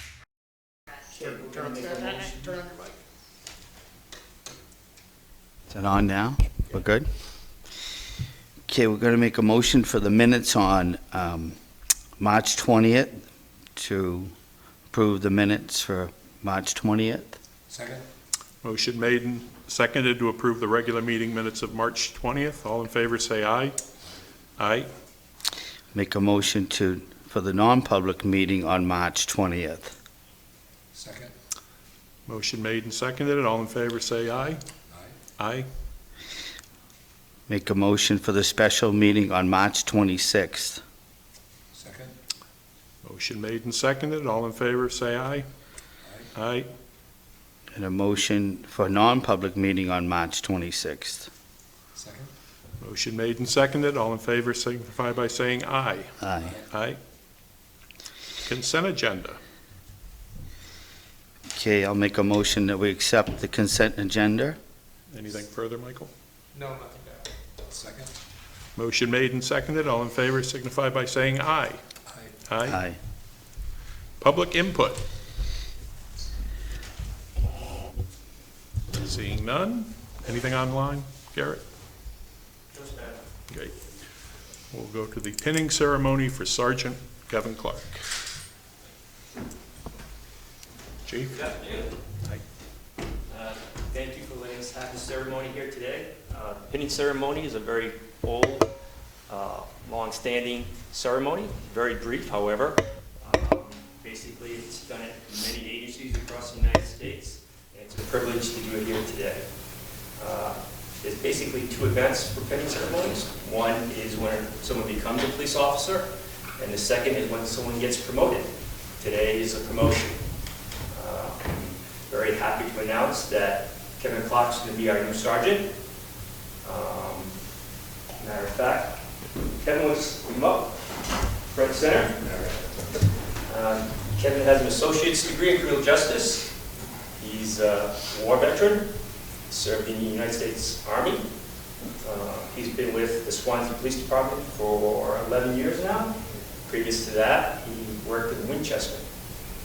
Is it on now? We're good? Okay, we're going to make a motion for the minutes on um, March 20th to approve the minutes for March 20th. Second? Motion made and seconded to approve the regular meeting minutes of March 20th. All in favor, say aye. Aye. Make a motion to, for the non-public meeting on March 20th. Second? Motion made and seconded. All in favor, say aye. Aye. Make a motion for the special meeting on March 26th. Second? Motion made and seconded. All in favor, say aye. Aye. And a motion for non-public meeting on March 26th. Second? Motion made and seconded. All in favor, signify by saying aye. Aye. Aye. Consent agenda. Okay, I'll make a motion that we accept the consent agenda. Anything further, Michael? No, nothing down. Second? Motion made and seconded. All in favor, signify by saying aye. Aye. Aye. Public input. Seeing none. Anything online, Garrett? Great. We'll go to the pinning ceremony for Sergeant Kevin Clark. Chief? Good afternoon. Uh, Thank you for letting us have this ceremony here today. Uh, the Pinning ceremony is a very old, uh, long-standing ceremony, very brief, however. Um, Basically, it's done at many agencies across the United States, and it's a privilege to do it here today. Uh, There's basically two events for pinning ceremonies. One is when someone becomes a police officer, and the second is when someone gets promoted. Today is a promotion. Uh, Very happy to announce that Kevin Clark's going to be our new sergeant. Um, Matter of fact, Kevin was remote, front and center. Um, Kevin has an associate's degree in criminal justice. He's a war veteran, served in the United States Army. Uh, He's been with the Swansea Police Department for 11 years now. Previous to that, he worked in Winchester.